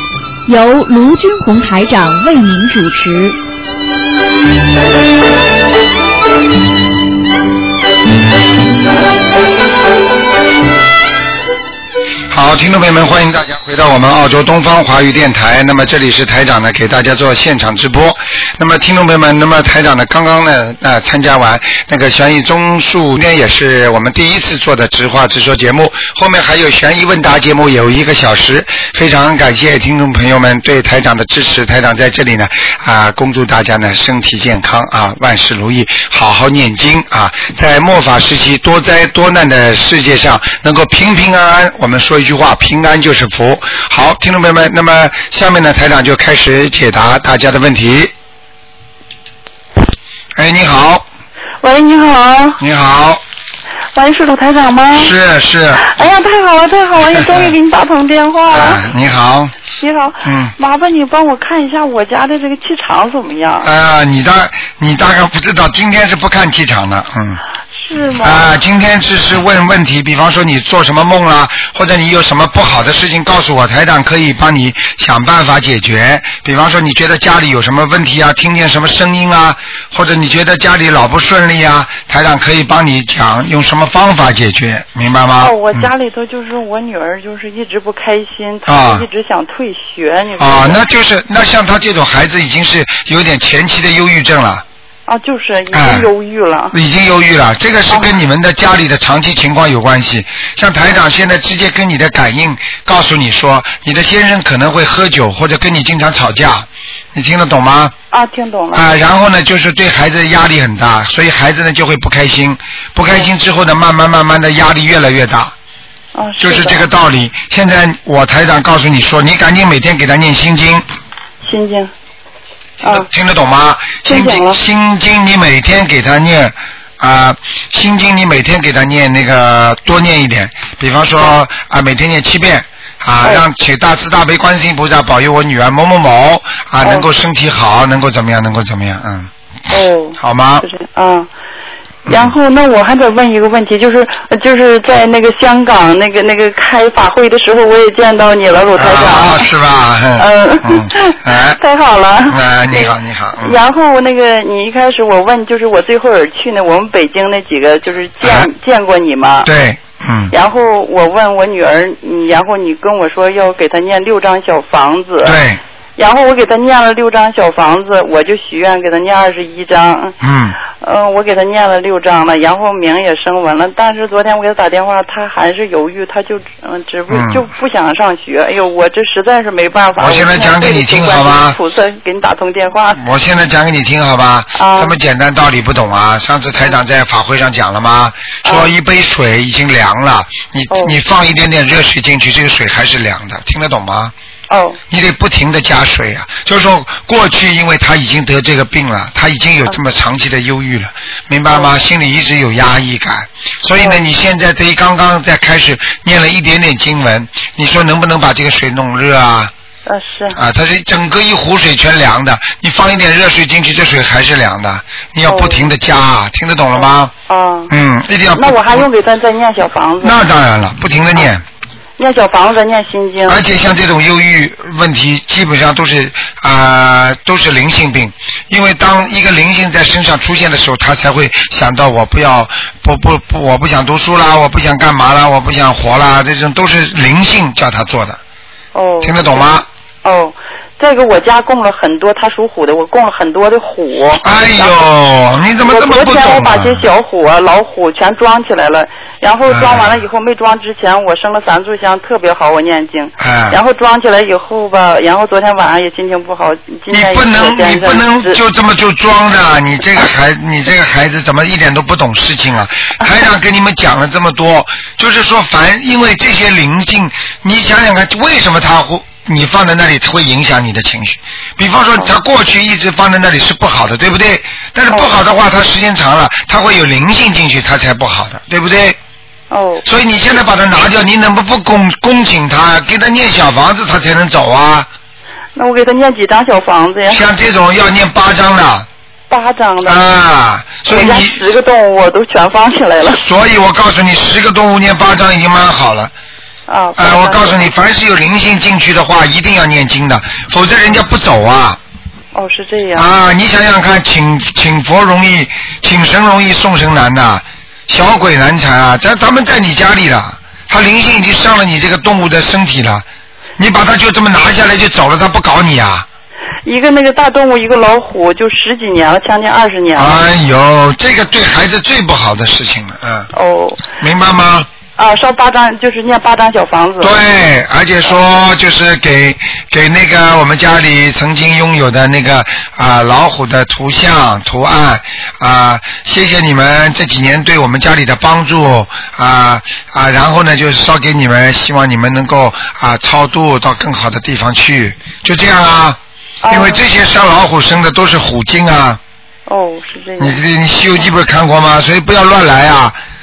由卢军红台长为您主持。好，听众朋友们，欢迎大家回到我们澳洲东方华语电台。那么这里是台长呢，给大家做现场直播。那么听众朋友们，那么台长呢，刚刚呢，呃，参加完那个悬疑综述，今天也是我们第一次做的直话直说节目。后面还有悬疑问答节目，有一个小时。非常感谢听众朋友们对台长的支持。台长在这里呢，啊、恭祝大家呢身体健康啊，万事如意，好好念经啊，在末法时期多灾多难的世界上，能够平平安安。我们说一句话，平安就是福。好，听众朋友们，那么下面呢，台长就开始解答大家的问题。哎，你好，喂，你好，你好，喂，是鲁台长吗？是是，哎呀，太好了，太好了，也终于给你打通电话 了。啊，你好，你好，嗯，麻烦你帮我看一下我家的这个气场怎么样？啊，你大你大概不知道，今天是不看气场的，嗯。是吗？啊，今天只是问问题，比方说你做什么梦啦、或者你有什么不好的事情告诉我，台长可以帮你想办法解决。比方说你觉得家里有什么问题啊，听见什么声音啊，或者你觉得家里老不顺利啊，台长可以帮你讲用什么方法解决，明白吗？哦，我家嗯里头就是我女儿，就是一直不开心，啊她一直想退学，你知道啊，吗那就是那像他这种孩子已经是有点前期的忧郁症了。啊，就是已哎经忧郁了。已经忧郁了，这个是跟你们的家里的长期情况有关系。像台长现在直接跟你的感应告诉你说，你的先生可能会喝酒或者跟你经常吵架，你听得懂吗？啊，听懂了。啊，然后呢，就是对孩子压力很大，所以孩子呢就会不开心，不开心之后呢，慢慢慢慢的压力越来越大，啊，就是是的这个道理。现在我台长告诉你说，你赶紧每天给他念心经，心经。听得啊，听得懂吗？听心懂经，了心经，你每天给他念啊、心经你每天给他念那个多念一点，比方说啊、每天念七遍。啊，哦让请大慈大悲观世音菩萨保佑我女儿某某某啊，哦能够身体好，能够怎么样，能够怎么样，嗯，哦。好吗就？是啊。然后，那我还得问一个问题，就是呃就是在那个香港那个那个开法会的时候，我也见到你了，鲁台长。啊，是吧？嗯嗯，嗯， 哎，太好了。哎，你好，你好，嗯，然后那个，你一开始我问，就是我最后尔去呢，我们北京那几个就是见、哎见过你吗？。对，嗯，然后我问我女儿，你然后你跟我说要给她念六张小房子。。对，然后我给她念了六张小房子，我就许愿给她念二十一张。嗯，嗯，我给他念了六章了，然后名也升文了，但是昨天我给他打电话，他还是犹豫，他就嗯，只不、嗯就不想上学。哎呦，我这实在是没办法。我现在讲给你听好吗嗯菩萨给你打通电话。 我现在讲给你听好吧？啊这么简单道理不懂啊？上次台长在法会上讲了吗？说啊一杯水已经凉了，你、哦你放一点点热水进去，这个水还是凉的，听得懂吗？哦你得不停的加水啊。就是说，过去因为他已经得这个病了，他已经有这么长期的忧郁了，明白吗？心里一直有压抑感，所以呢，哦你现在对于刚刚在开始念了一点点经文，你说能不能把这个水弄热啊？呃是啊，它是整个一壶水全凉的，你放一点热水进去，这水还是凉的，你要不停的加，听得懂了吗？啊。嗯，一定要不。哦那我还用给哦他再念小房子？那当然了，不停的念，念小房子，念心经。而且像这种忧郁问题，基本上都是啊、都是灵性病，因为当一个灵性在身上出现的时候，他才会想到我不要不不不，我不想读书啦，我不想干嘛啦，我不想活啦，这种都是灵性叫他做的，哦。听得懂吗？哦，这个我家供了很多，他属虎的，我供了很多的虎。哎然后呦，你怎么这么我不昨懂、啊？天我把些小虎啊、老虎全装起来了，然后装完了以后没装之前，我生了三炷香，特别好，我念经。哎，然后装起来以后吧，然后昨天晚上也心情不好，今你天不能，也你是不能这就这么就装的，啊你这个孩，你这个孩子怎么一点都不懂事情啊？台长跟你们讲了这么多，就是说凡因为这些灵性，你想想看，为什么他会你放在那里会影响你的情绪？比方说，他过去一直放在那里是不好的，对不对？但是不好的话，他时间长了，他会有灵性进去，他才不好的，对不对？哦所以你现在把它拿掉，你能不不恭恭请他，给他念小房子，他才能走啊？那我给他念几张小房子呀？像这种要念八章的。八张的，啊，所我以家你，十个动物我都全放起来了。所以我告诉你，十个动物念八章已经蛮好了。啊。啊、我告诉你，凡是有灵性进去的话，一定要念经的，否则人家不走啊。哦，是这样。啊，你想想看，请请佛容易，请神容易，送神难呐、小鬼难缠啊！咱咱们在你家里了，他灵性已经上了你这个动物的身体了，你把它就这么拿下来就走了，他不搞你啊！一个那个大动物，一个老虎，就十几年了，将近二十年了。哎呦，这个对孩子最不好的事情了，嗯，哦，明白吗？啊，烧八张就是念八张小房子。对，而且说就是给给那个我们家里曾经拥有的那个啊、老虎的图像图案啊、谢谢你们这几年对我们家里的帮助啊啊、然后呢就是烧给你们，希望你们能够啊、超度到更好的地方去，就这样啊。哦因为这些烧老虎生的都是虎精啊，哦，是这你样。你《西游记》不是看过吗？所以不要乱来啊，